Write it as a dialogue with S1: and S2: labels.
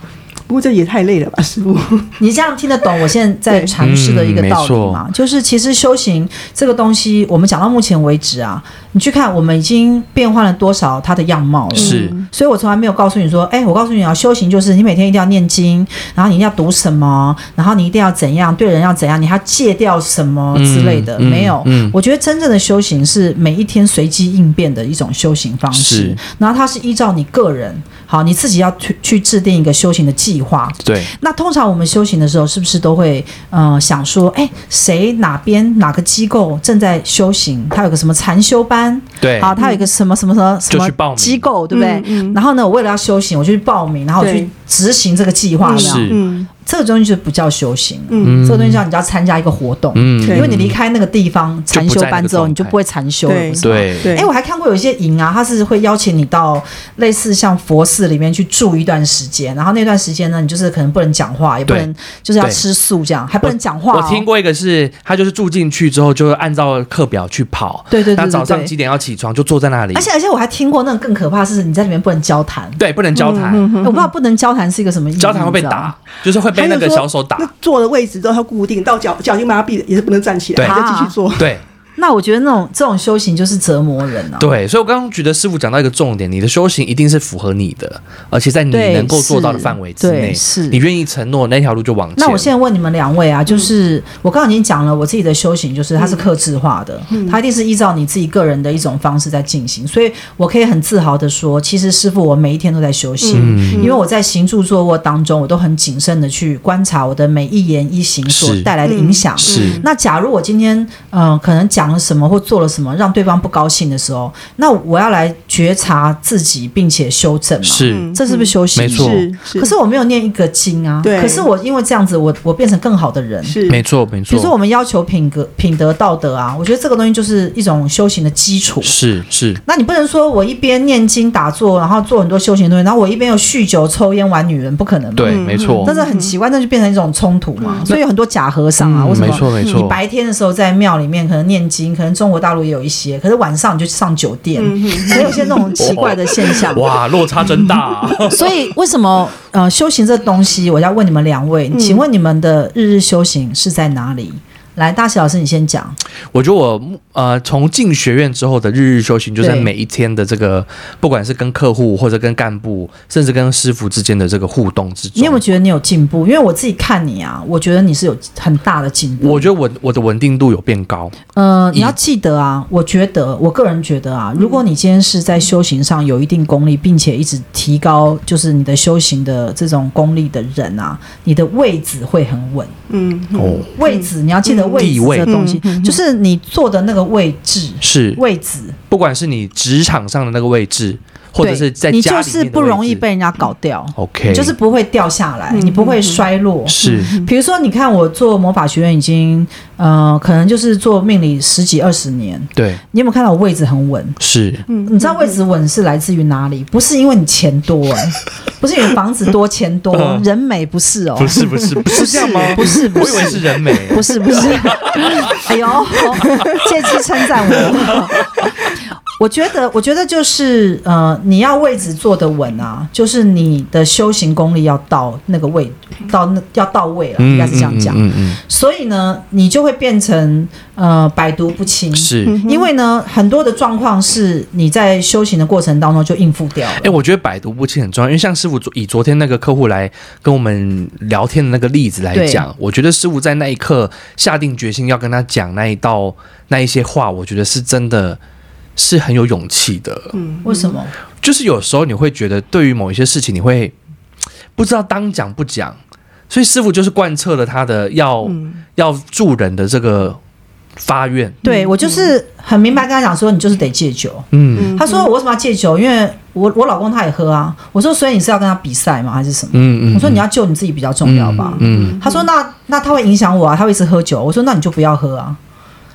S1: 不过这也太累了吧，师傅？
S2: 你这样听得懂我现在在阐释
S3: 嗯
S2: 的一个道理吗？就是其实修行这个东西，我们讲到目前为止啊，你去看我们已经变换了多少它的样貌了。
S3: 是
S2: 所以我从来没有告诉你说，哎，我告诉你啊，修行就是你每天一定要念经，然后你一定要读什么，然后你一定要怎样对人要怎样，你还要戒掉什么之类的，
S3: 嗯嗯
S2: 没有。
S3: 嗯
S2: 我觉得真正的修行是每一天随机应变的一种修行方式
S3: 是，
S2: 然后它是依照你个人，好，你自己要去去制定一个修行的计划。
S3: 对
S2: 那通常我们修行的时候，是不是都会呃想说，哎，谁哪边哪个机构正在修行，它有个什么禅修班，
S3: 对
S2: 好，它有一个什么什么什么什
S3: 哎就去报
S2: 么
S3: 名
S2: 机构，对不对？
S1: 嗯嗯
S2: 然后呢，我为了要修行，我就去报名，然后我去
S1: 对
S2: 执行这个计划，有没有
S3: 是
S1: 嗯
S2: 这个东西就不叫修行，
S1: 嗯，
S2: 这个东西叫你叫参加一个活动，
S3: 嗯
S1: 对
S2: 因为你离开那个地方禅修班之后，
S3: 就不在那个状态
S2: 你就不会禅修了，
S1: 对
S2: 不是吗？
S3: 对
S1: 对，
S2: 哎，我还看过有一些营啊，他是会邀请你到类似像佛寺里面去住一段时间，然后那段时间呢，你就是可能不能讲话，也不
S3: 对
S2: 能就是要
S3: 对
S2: 吃素这样，还不能讲话、哦
S3: 我听过一个是，他就是住进去之后，就按照课表去跑。
S2: 对对对对
S3: 那早上
S2: 对啊
S3: 几点要起床，就坐在那里
S2: 而。且而且我还听过那种更可怕的是，你在里面不能交谈。
S3: 对，不能交谈，
S1: 嗯
S2: 哎我不知道不能交谈是一个什么意思，
S3: 嗯交谈会被
S2: 你知道吗
S3: 打，就是会被那个小手打
S2: 嗯
S1: 那。坐的位置都要固定，到脚脚筋麻痹的也是不能站起来，
S3: 对
S1: 还是继续坐。
S2: 啊嗯
S3: 对
S2: 那我觉得那种这种修行就是折磨人啊。
S3: 对，所以我刚刚觉得师傅讲到一个重点，你的修行一定是符合你的，而且在你
S2: 对
S3: 能够做到的
S2: 是
S3: 范围之
S2: 对
S3: 内，
S2: 是
S3: 你愿意承诺那条路就往前。
S2: 那我现在问你们两位啊，
S3: 嗯
S2: 就是、我刚刚已经讲了，我自己的修行就是它是克制化的，
S3: 嗯
S2: 它一定是依照你自己个人的一种方式在进行，所以我可以很自豪的说，其实师傅我每一天都在修行，
S3: 嗯
S2: 因为我在行住坐卧当中，我都很谨慎的去观察我的每一言一行所
S3: 是嗯
S2: 带来的影响。
S3: 是
S2: 那假如我今天，嗯、可能假讲了什么或做了什么让对方不高兴的时候，那我要来觉察自己，并且修正嘛。
S3: 是
S1: 嗯
S2: 这是不是修行？
S3: 没错
S1: 是是，
S2: 可是我没有念一个经啊。
S1: 对
S2: 可是我因为这样子，我我变成更好的人。
S1: 是
S3: 没错没
S2: 比如说，
S3: 错，
S2: 我们要求品格、品德、道德啊，我觉得这个东西就是一种修行的基础。
S3: 是是
S2: 那你不能说我一边念经打坐，然后做很多修行的东西，然后我一边又酗酒、抽烟、玩女人，不可能嘛。
S3: 对，
S1: 嗯
S3: 没错
S2: 但，是很奇怪，那就变成一种冲突嘛。
S1: 嗯
S2: 所以有很多假和尚啊，
S3: 嗯
S2: 为什
S3: 没
S2: 么？
S3: 错没
S2: 你
S3: 错，
S2: 白天的时候在庙里面可能念经，可能中国大陆也有一些，可是晚上你就上酒店，
S1: 嗯哼
S2: 可能有些那种奇怪的现 象。
S3: 哇，落差真大 啊，
S2: 所以为什么呃修行这东西，我要问你们两位，
S1: 嗯
S2: 请问你们的日日修行是在哪里？来，大喜老师，你先讲。
S3: 我觉得我呃，从进学院之后的日日修行，就是
S2: 对
S3: 每一天的这个，不管是跟客户或者跟干部，甚至跟师傅之间的这个互动之中，
S2: 你有没有觉得你有进步？因为我自己看你啊，我觉得你是有很大的进步。
S3: 我觉得我我的稳定度有变高，
S2: 呃，你
S3: 以
S2: 要记得啊，我觉得，我个人觉得啊，如果你今天是在修行上有一定功力，并且一直提高，就是你的修行的这种功力的人啊，你的位置会很稳。
S1: 嗯嗯
S3: 哦
S2: 位置你要记得位
S3: 地
S2: 置
S3: 位
S2: 的东西，
S1: 嗯嗯嗯
S2: 就是你坐的那个位置，
S3: 是，
S2: 位置，
S3: 不管是你职场上的那个位置，或者
S2: 对
S3: 是在
S2: 你
S3: 家
S2: 就
S3: 里面的
S2: 是不容易
S3: 位置嗯
S2: 被人家搞掉，
S3: OK，
S2: 你就是嗯不会掉下来，
S1: 嗯
S2: 你不
S1: 嗯
S2: 会
S1: 嗯
S2: 衰落。
S3: 是
S2: 比如说，你看我做魔法学院已经，呃，可能就是做命理十几二十年，
S3: 对
S2: 你有没有看到我位置很稳？
S3: 是
S1: 嗯
S2: 你知道位置稳是来自于哪里？不是因为你钱多、哎，不是因为你房子多、钱多
S3: 嗯、
S2: 人美，不是哦，
S3: 不是 不是不是这样吗？
S2: 不是不
S3: 我以为
S2: 是
S3: 是人美，
S2: 不是不是，哎呦，借机称赞我。我觉得，我觉得就是呃，你要位置坐得稳啊，就是你的修行功力要到那个位，到那要到位了，应该是这样讲。
S3: 嗯嗯
S2: 所以呢，你就会变成呃百毒不侵
S3: 嗯，。是。
S1: 嗯哼
S2: 因为呢，很多的状况是你在修行的过程当中就应付掉了。
S3: 哎、我觉得百毒不侵很重要，因为像师傅昨以昨天那个客户来跟我们聊天的那个例子来讲，我觉得师傅在那一刻下定决心要跟他讲那一道那一些话，我觉得是真的是很有勇气的。
S1: 嗯
S2: 为什么？
S3: 就是有时候你会觉得对于某一些事情，你会不知道当讲不讲，所以师傅就是贯彻了他的要、
S1: 嗯
S3: 要助人的这个发愿。
S2: 对我就是很明白跟他讲说，你就是得戒酒。
S3: 嗯
S2: 他说我为什么要戒酒？因为我我老公他也喝啊。我说所以你是要跟他比赛吗？还是什么？
S3: 嗯嗯，
S2: 我说你要救你自己比较重要吧。
S3: 嗯，
S2: 他说那那他会影响我啊，他会一直喝酒。我说那你就不要喝啊，
S3: 嗯